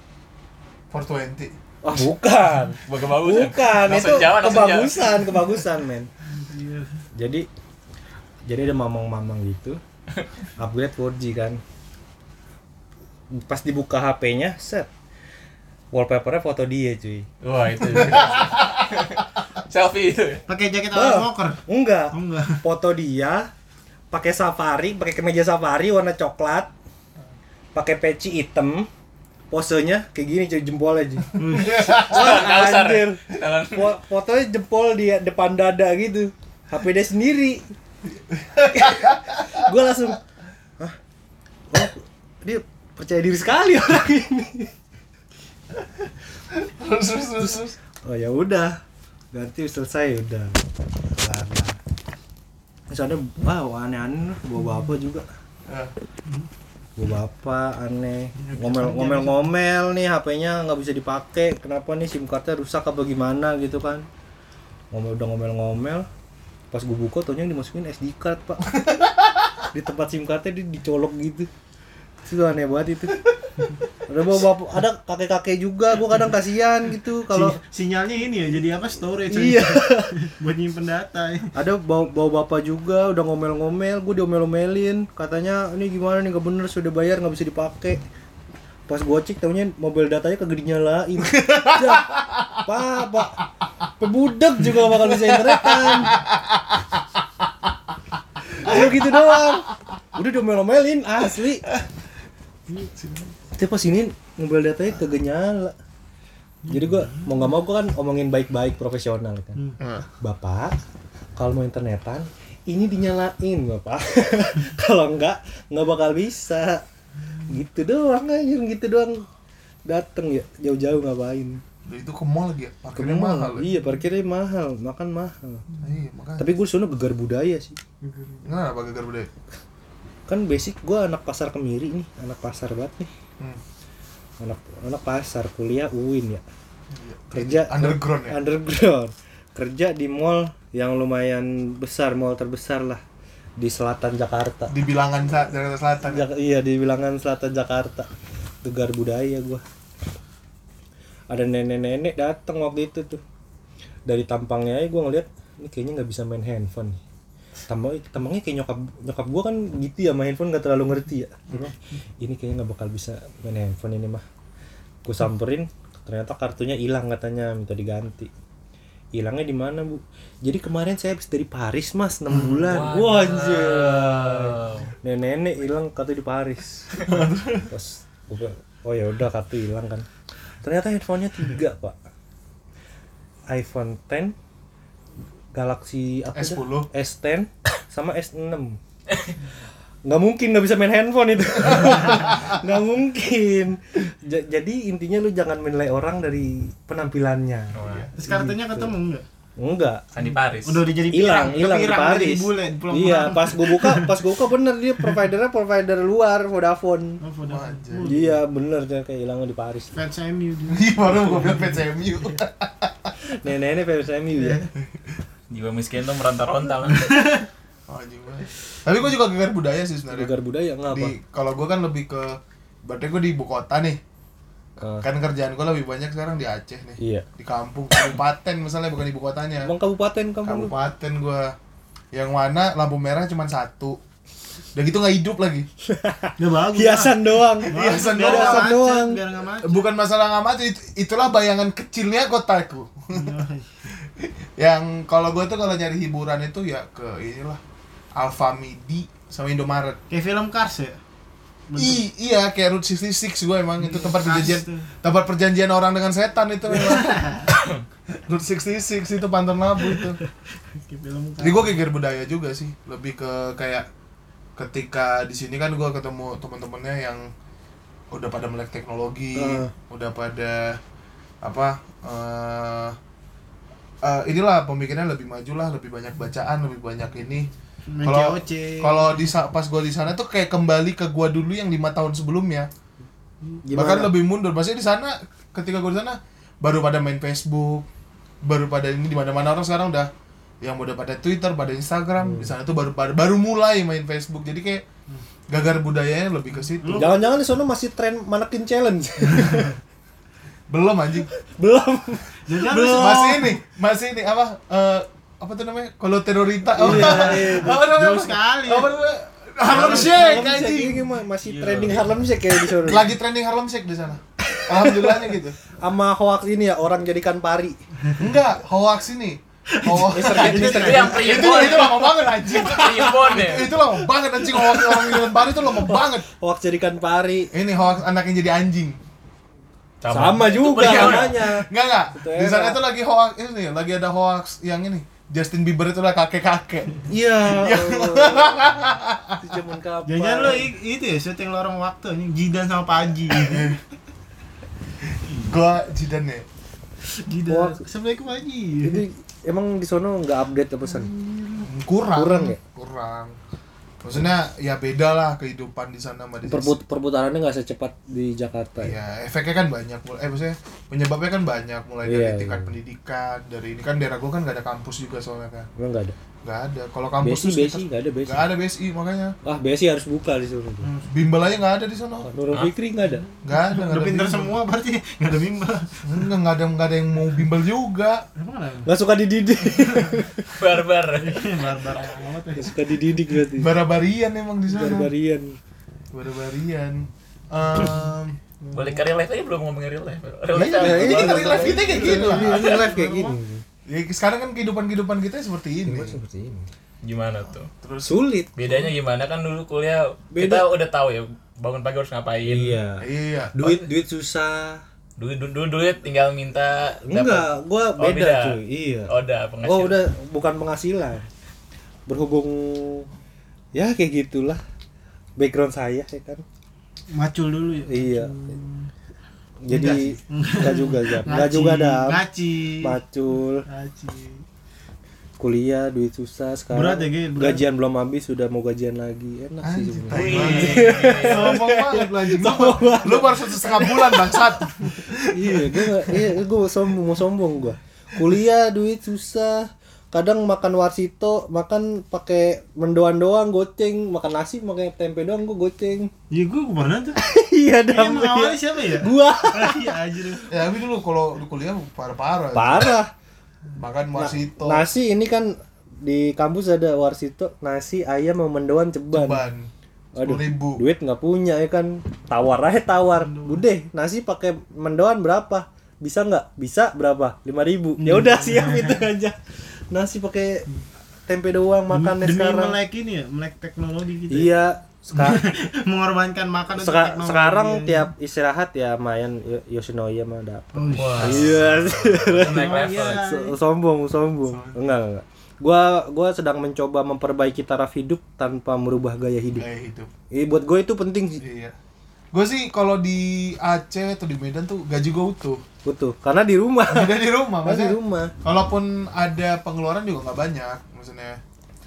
420. oh bukan Bagus-bagus. ya? bukan itu Langsung Jawa, langsung Jawa. kebagusan kebagusan men jadi jadi ada mamang-mamang gitu upgrade 4G kan pas dibuka HP-nya set wallpapernya foto dia cuy Wah, itu. Selfie itu. pakai jaket Oh. ala smoker enggak Oh, enggak foto dia pakai safari pakai kemeja safari warna coklat pakai peci hitam posenya kayak gini cuy jempol aja Tangan kausar. anjir. Tangan. Fo- fotonya jempol di depan dada gitu HP dia sendiri gue langsung Hah? Oh, dia percaya diri sekali orang ini Terus terus terus. terus. oh ya udah berarti selesai udah kelar lah misalnya wow aneh-aneh lah, bawa bapak juga Eh, bawa bapak aneh ngomel ngomel ngomel nih HP-nya nggak bisa dipakai kenapa nih SIM cardnya rusak apa gimana gitu kan ngomel udah ngomel ngomel pas gue buka taunya yang dimasukin SD card pak di tempat SIM cardnya dia dicolok gitu itu aneh banget itu ada bawa bapak ada kakek kakek juga gue kadang kasihan gitu kalau Sinyal- sinyalnya ini ya jadi apa storage Iya. buat nyimpen data ya. ada bawa, bawa bapak juga udah ngomel-ngomel gue diomel-omelin katanya ini gimana nih gak bener sudah bayar nggak bisa dipakai pas gue cek taunya mobil datanya kagak dinyalain Dah, pak pak pebudak juga bakal bisa internetan Udah gitu doang udah diomel-omelin asli tapi pas ini mobil datanya kagak nyala jadi gue mau nggak mau gue kan omongin baik-baik profesional kan Bapak, kalau mau internetan, ini dinyalain Bapak. kalau enggak, nggak bakal bisa. Gitu doang anjir, gitu doang. Dateng ya, jauh-jauh ngapain. Lu itu ke mall lagi ya? Ke Parkirnya mall. mahal ya? Iya, parkirnya mahal, makan mahal. Iya, makanya. Nah, Tapi gue sono gegar budaya sih. Kenapa gagal budaya? Kan basic gue anak pasar kemiri nih, anak pasar banget nih. Hmm. Anak anak pasar, kuliah UIN ya. Iya. Kerja Underground ya? underground kerja di mall yang lumayan besar mall terbesar lah di selatan Jakarta Di bilangan Sa- Jakarta Selatan. ya? Jak- iya di bilangan selatan Jakarta gegar budaya gua ada nenek-nenek datang waktu itu tuh dari tampangnya aja gua ngeliat ini kayaknya nggak bisa main handphone nih tambah tambangnya kayak nyokap nyokap gua kan gitu ya main handphone nggak terlalu ngerti ya Gua bilang, ini kayaknya nggak bakal bisa main handphone ini mah ku samperin ternyata kartunya hilang katanya minta diganti hilangnya di mana bu jadi kemarin saya habis dari Paris mas 6 bulan wah anjir nenek-nenek hilang kartu di Paris pas gua bilang, oh ya udah kartu hilang kan ternyata handphonenya tiga pak iPhone 10 Galaxy apa dah? S10. S10 sama S6 nggak mungkin nggak bisa main handphone itu nggak mungkin Ja- jadi intinya lu jangan menilai orang dari penampilannya Terus Iya, kartunya ketemu enggak? enggak kan di Paris Udah dijadi hilang pirang, hilang di pirang, udah jadi Paris bule, pulang iya pas gue buka pas gue buka bener dia providernya provider luar Vodafone Oh, udah. Anjir. Iya bener dia kehilangan di Paris. Fans MU dulu. Ih, baru gue bilang fans MU. Iya. Nenek-nenek fans MU Iya. ya. jiwa miskin tuh meronta-ronta lah Oh, anjing banget. Tapi gue juga gegar budaya sih sebenarnya. Gegar budaya ya, nggak apa? Di kalau gue kan lebih ke berarti gue di ibu kota nih. Ah, Kan kerjaan gue lebih banyak sekarang di Aceh nih. iya. Di kampung, kabupaten misalnya bukan ibu kotanya. Bang kabupaten kamu lu. Kabupaten gue yang mana lampu merah cuma satu. Udah gitu nggak hidup lagi. Udah bagus. hiasan doang. Hiasan doang. Biar nggak macet, doang. Biar enggak macet. Bukan masalah nggak mati, itu- itulah bayangan kecilnya kotaku. yang kalau gue tuh kalau nyari hiburan itu ya ke inilah Alfamidi sama Indomaret. Kayak film Cars ya? I, iya kayak Route 66 gue emang itu tempat Cars perjanjian tuh. tempat perjanjian orang dengan setan itu memang. Route 66 itu Pantan Labu itu. Kayak film Jadi Cars. gue geger budaya juga sih, lebih ke kayak ketika di sini kan gue ketemu teman-temannya yang udah pada melek teknologi, Heeh. udah pada apa eh eh, inilah pemikirannya lebih maju lah, lebih banyak bacaan, lebih banyak ini. Main Kalau COC. kalau di sa- pas gue di sana tuh kayak kembali ke gue dulu yang lima tahun sebelumnya, Gimana? bahkan lebih mundur. Maksudnya di sana ketika gue di sana baru pada main Facebook, baru pada ini di mana-mana orang sekarang udah yang udah pada Twitter, pada Instagram, di sana tuh baru baru baru mulai main Facebook. Jadi kayak gagar budayanya lebih ke situ. Hmm. Jangan-jangan di sana masih tren manekin challenge. Belum anjing. Belum. Jangan Belum. Masih ini, masih ini apa eh, apa tuh namanya? Kalau terorita apa? apa namanya? Iya, Jauh sekali. Iya. Apa namanya? Harlem Shake Harlem Shake Eh, anjing. ini mah masih trending Harlem Shake kayak di sana. Lagi trending Harlem Shake di sana. Alhamdulillahnya gitu. Sama hoax ini ya orang jadikan pari. Enggak, hoax ini. Hoax. itu yang gitu. itu primbon itu lama banget anjing. primbon ya itu lama banget anjing hoax orang yang baru itu lama banget Hoax jadikan pari. ini hoax anak yang jadi anjing Sama juga primbon. namanya. enggak enggak Itu di sana enak. itu lagi hoax ini nih, lagi ada hoax yang ini Justin Bieber itu lah kakek kakek Iya. Allah. Itu zaman kapan? Jangan lo i- itu ya syuting lorong waktu anjing Jidan sama Pak Haji. gua jidan ya Jidan. Hoax. Assalamualaikum Pak Haji. Jadi emang di sono nggak update apa pesan? kurang Kurang ya? kurang maksudnya ya beda lah kehidupan di sana sama di sini Perbut perputarannya nggak secepat di Jakarta. ya? ya efeknya kan banyak mul- eh maksudnya penyebabnya kan banyak mulai dari Iya, tingkat iya. pendidikan dari ini kan daerah gua kan nggak ada kampus juga soalnya kan Emang nggak ada. nggak ada kalau kampus tuh BSI BSI sekitar- nggak ada BSI. nggak ada Hmm. BSI makanya Ah BSI harus buka di sono. bimbel aja nggak ada di sana Nurul Fikri nggak ada. nggak ada nggak Udah ada pinter bimbel. semua berarti enggak ada bimbel. Enggak, enggak ada enggak ada yang mau bimbel juga. Emang ada? Nggak suka dididik. barbar Barbar amat ya. Nggak suka dididik berarti. Barabarian emang di sana. Barbarian. Barabarian. Em, boleh ke real life aja belum ngomongin real life real life iya, apa? ini kita real life kita kayak gini lah. Ini ini live kayak gini. Ya, sekarang kan kehidupan-kehidupan kita seperti ini. Seperti ini. gimana tuh Terus Sulit. bedanya gimana kan dulu kuliah kita Beda. udah tahu ya bangun pagi harus ngapain Iya. iya. Duit duit susah. duit duit duit, duit, tinggal minta dapat. Enggak, gua Oh, beda beda. cuy. Iya. oh, udah penghasilan Oh udah bukan penghasilan. Berhubung ya kayak gitulah background saya ya kan. Macul dulu ya. Iya. Jadi enggak juga ya. Enggak juga ada Ngaci. macul, Ngaci. kuliah duit susah sekarang. Berat ya, Gil, berat. Gajian belum habis sudah mau gajian lagi. Enak sih Anjing, sebenarnya. tai banget. Iya. Sombong banget lu anjing. Lu baru satu setengah bulan bangsat. iya, gue nggak- iya, gue sombong, mau sombong gua. Kuliah duit susah. Kadang makan warsito, makan pakai mendoan doang goceng, makan nasi pakai tempe doang gue goceng. Ya gue pernah tuh. iya, Yang dam. mengawali siapa ya? Gua Ah, Iya anjir. Ya, tapi dulu kalau di kuliah parah-parah. parah. Makan Na- warsito. nasi ini kan di kampus ada warsito nasi ayam sama mendoan ceban. ban Aduh, sepuluh ribu duit nggak punya ya kan. Tawar aja tawar. Bude, nasi pakai mendoan berapa? Bisa nggak? Bisa berapa? 5000 ribu. Ya udah Hmm. siap itu aja. Nasi pakai tempe doang makannya demi sekarang. melek ini ya melek teknologi gitu ya. Iya, seka- mengorbankan makan untuk seka- teknologi. sekarang tiap istirahat ya main Yo- Yoshinoya mah dapat. Oh, Wah. Iya. Naik level. Iya. So- sombong sombong enggak enggak enggak. gua gua sedang mencoba memperbaiki taraf hidup tanpa merubah gaya hidup gaya hidup eh, buat gue itu penting sih iya gue sih kalau di Aceh atau di Medan tuh gaji gue utuh butuh karena di rumah udah di rumah karena di maksudnya rumah Kalaupun ada pengeluaran juga nggak banyak, maksudnya